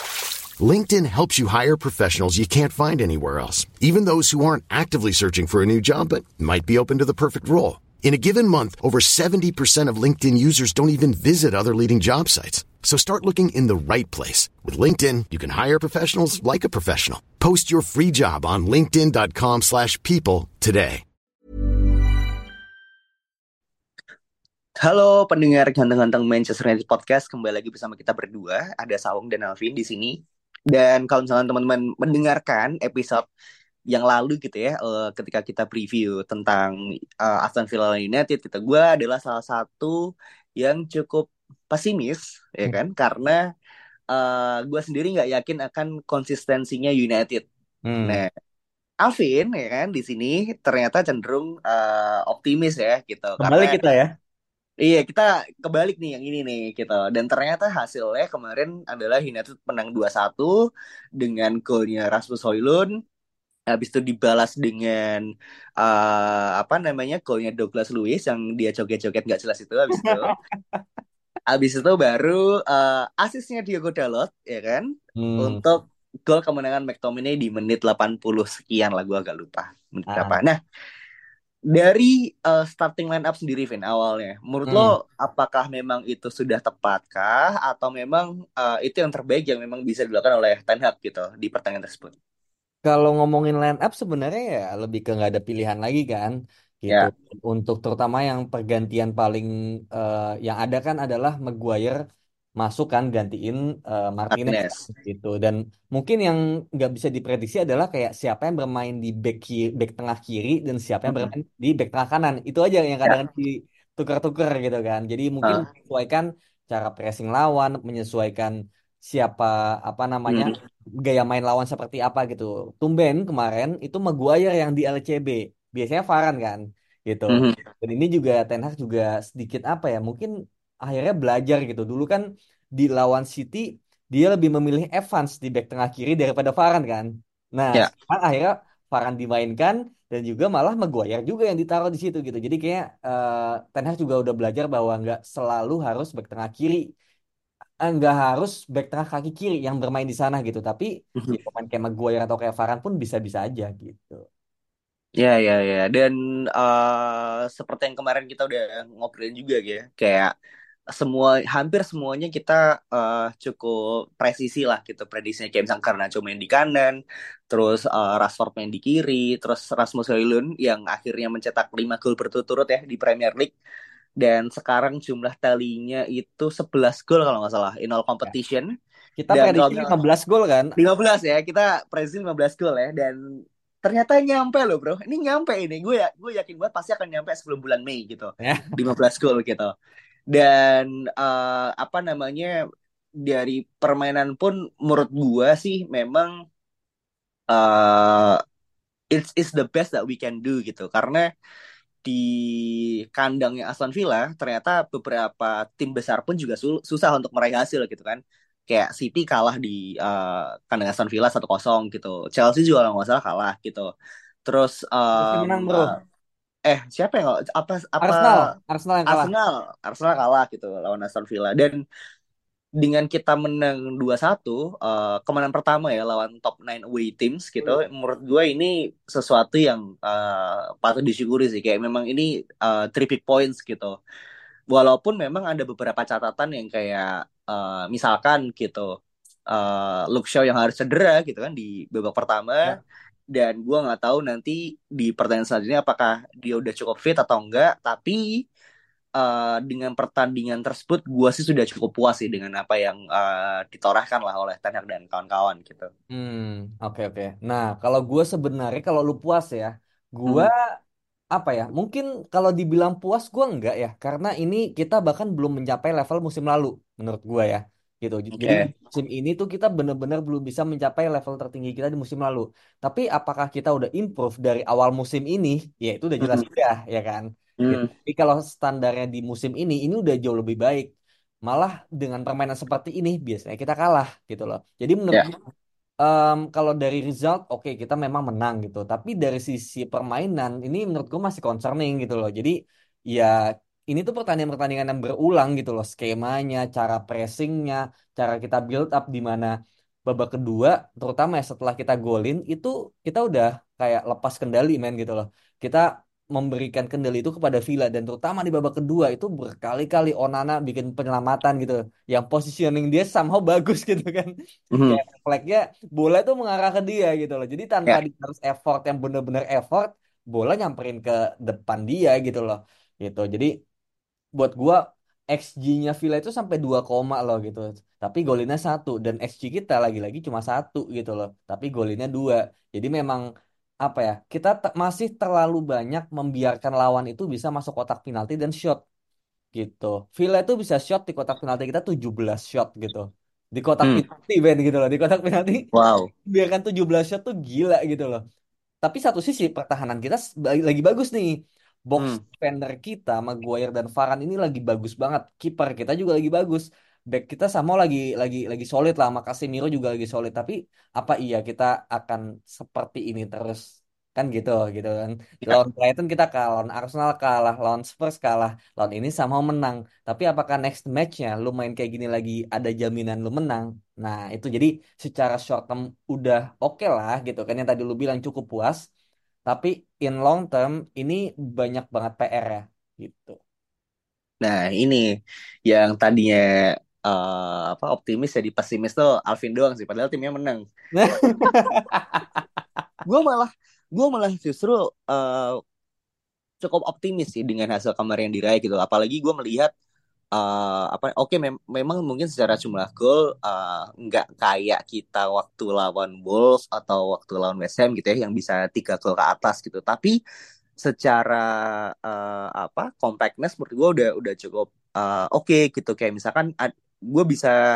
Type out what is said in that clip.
LinkedIn helps you hire professionals you can't find anywhere else, even those who aren't actively searching for a new job but might be open to the perfect role. In a given month, over 70% of LinkedIn users don't even visit other leading job sites. So start looking in the right place. With LinkedIn, you can hire professionals like a professional. Post your free job on linkedin.com slash people today. Halo pendengar ganteng-ganteng Manchester United Podcast, kembali lagi bersama kita berdua, ada Saung dan Alvin di sini. Dan kalau misalnya teman-teman mendengarkan episode yang lalu gitu ya uh, ketika kita preview tentang uh, Aston Villa United kita gue adalah salah satu yang cukup pesimis ya Hmm. kan karena uh, gue sendiri nggak yakin akan konsistensinya United. Hmm. Nah, Alvin ya kan di sini ternyata cenderung uh, optimis ya gitu Kembali karena kita ya. Iya, kita kebalik nih yang ini nih gitu. Dan ternyata hasilnya kemarin adalah United menang 2-1 dengan golnya Rasmus Højlund. Habis itu dibalas dengan eh, apa namanya golnya Douglas Luiz yang dia joget-joget nggak jelas itu habis itu. Habis itu baru eh, asisnya Diogo Dalot ya kan Hmm. untuk gol kemenangan McTominay di menit 80 sekian lah gue agak lupa menit Ah. berapa. Nah, dari eh, starting line up sendiri Vin awalnya menurut Hmm. lo apakah memang itu sudah tepatkah atau memang eh, itu yang terbaik yang memang bisa dilakukan oleh Ten Hag gitu di pertandingan tersebut Kalau ngomongin line up sebenarnya ya lebih ke nggak ada pilihan lagi kan gitu. Ya. Untuk terutama yang pergantian paling eh, yang ada kan adalah Maguire masuk kan gantiin eh, Martinez Martinez. gitu. Dan mungkin yang nggak bisa diprediksi adalah kayak siapa yang bermain di back kiri, back tengah kiri dan siapa yang bermain di back tengah kanan. Itu aja yang Ya. kadang ditukar-tukar gitu kan. Jadi mungkin Ah. menyesuaikan cara pressing lawan, menyesuaikan siapa apa namanya Mhm. gaya main lawan seperti apa gitu. Tumben kemarin itu Maguire yang di LCB. Biasanya Varane kan gitu. Mhm. Dan ini juga Ten Hag juga sedikit apa ya? Mungkin akhirnya belajar gitu. Dulu kan di lawan City dia lebih memilih Evans di back tengah kiri daripada Varane kan. Nah, Ya. sekarang akhirnya Varane dimainkan dan juga malah Maguire juga yang ditaruh di situ gitu. Jadi kayak eh, Ten Hag juga udah belajar bahwa nggak selalu harus back tengah kiri eh, nggak harus back tengah kaki kiri yang bermain di sana gitu tapi Mhm. ya pemain kayak Maguire atau kayak Varane pun bisa-bisa aja gitu Ya, ya, ya. Dan eh, seperti yang kemarin kita udah ngobrolin juga ya, kayak semua hampir semuanya kita eh, cukup presisi lah gitu prediksinya kayak misalnya Garnacho main di kanan, terus eh, Rashford main di kiri, terus Rasmus Højlund yang akhirnya mencetak 5 gol berturut-turut ya di Premier League dan sekarang jumlah talinya itu 11 gol kalau nggak salah in all competition. kita Dan prediksi misalnya 15 gol kan 15 ya, kita prediksi 15 gol ya dan ternyata nyampe loh bro. Ini nyampe ini. Gue ya gue yakin banget pasti akan nyampe sebelum bulan Mei gitu. ya 15 gol gitu. Dan eh, apa namanya dari permainan pun menurut gue sih memang eh it's is the best that we can do gitu. Karena di kandangnya Aston Villa ternyata beberapa tim besar pun juga susah untuk meraih hasil gitu kan. Kayak City kalah di eh, kandang Aston Villa 1-0 gitu. Chelsea juga kalau nggak salah kalah gitu. Terus em, menang bro eh siapa yang apa apa? Arsenal. Arsenal yang kalah. Arsenal. Arsenal kalah gitu lawan Aston Villa. Dan dengan kita menang 2-1 eh, kemenangan pertama ya lawan top 9 away teams gitu menurut gue ini sesuatu yang eh, patut disyukuri sih. Kayak memang ini eh, three big points gitu. Walaupun memang ada beberapa catatan yang kayak eh, misalkan gitu eh Luke Shaw yang harus cedera gitu kan di babak pertama Ya. Dan gue nggak tahu nanti di pertandingan selanjutnya apakah dia udah cukup fit atau enggak tapi eh, dengan pertandingan tersebut gue sih sudah cukup puas sih dengan apa yang eh, ditorahkan lah oleh Ten Hag dan kawan-kawan gitu Hmm, oke oke. Nah, kalau gue sebenarnya kalau lu puas ya, gue apa ya? Mungkin kalau dibilang puas gue enggak ya, karena ini kita bahkan belum mencapai level musim lalu menurut gue ya. Gitu. Jadi musim ini tuh kita benar-benar belum bisa mencapai level tertinggi kita di musim lalu. Tapi apakah kita udah improve dari awal musim ini? Ya itu udah jelas Mhm. udah, ya kan? Gitu. Hmm. Tapi kalau standarnya di musim ini, ini udah jauh lebih baik. Malah dengan permainan seperti ini biasanya kita kalah gitu loh. Jadi menurut Ya. gue em, kalau dari result oke kita memang menang gitu. Tapi dari sisi permainan ini menurut gue masih concerning gitu loh. Jadi ya ini tuh pertandingan-pertandingan yang berulang gitu loh. Skemanya, cara pressingnya, cara kita build up di mana babak kedua, terutama ya setelah kita golin itu kita udah kayak lepas kendali men gitu loh. Kita memberikan kendali itu kepada Villa dan terutama di babak kedua itu berkali-kali Onana bikin penyelamatan gitu yang positioning dia somehow bagus gitu kan Mhm. kayak flagnya bola itu mengarah ke dia gitu loh jadi tanpa dia harus effort yang bener-bener effort bola nyamperin ke depan dia gitu loh gitu jadi buat gua XG-nya Villa itu sampai 2 koma loh gitu. Tapi golinnya satu dan XG kita lagi-lagi cuma satu gitu loh. Tapi golinnya dua. Jadi memang apa ya? Kita te- masih terlalu banyak membiarkan lawan itu bisa masuk kotak penalti dan shot gitu. Villa itu bisa shot di kotak penalti kita 17 shot gitu. Di kotak Hmm. penalti Ben gitu loh. Di kotak penalti Wow. biarkan 17 shot tuh gila gitu loh. Tapi satu sisi pertahanan kita lagi bagus nih. Box Hmm. defender kita, Maguire dan Varane ini lagi bagus banget. Kiper kita juga lagi bagus. Back kita sama lagi lagi lagi solid lah. Sama Casemiro juga lagi solid. Tapi apa iya kita akan seperti ini terus? Kan gitu gitu kan. Ya. Lawan Brighton kita kalah, lawan Arsenal kalah, lawan Spurs kalah, lawan ini sama menang. Tapi apakah next matchnya lu main kayak gini lagi ada jaminan lu menang? Nah, itu jadi secara short term udah oke lah gitu kan yang tadi lu bilang cukup puas. Tapi in long term ini banyak banget PR ya gitu. Nah, ini yang tadinya eh, apa optimis jadi pesimis tuh Alvin doang sih. Padahal timnya menang. Gue malah gue malah justru eh, cukup optimis sih dengan hasil kemarin yang diraih gitu. Apalagi gue melihat eh, apa oke mem- memang mungkin secara jumlah gol eh, nggak kayak kita waktu lawan Wolves atau waktu lawan West Ham gitu ya yang bisa tiga gol ke atas gitu. Tapi secara eh, apa compactness menurut gue udah udah cukup eh, oke gitu kayak misalkan gue bisa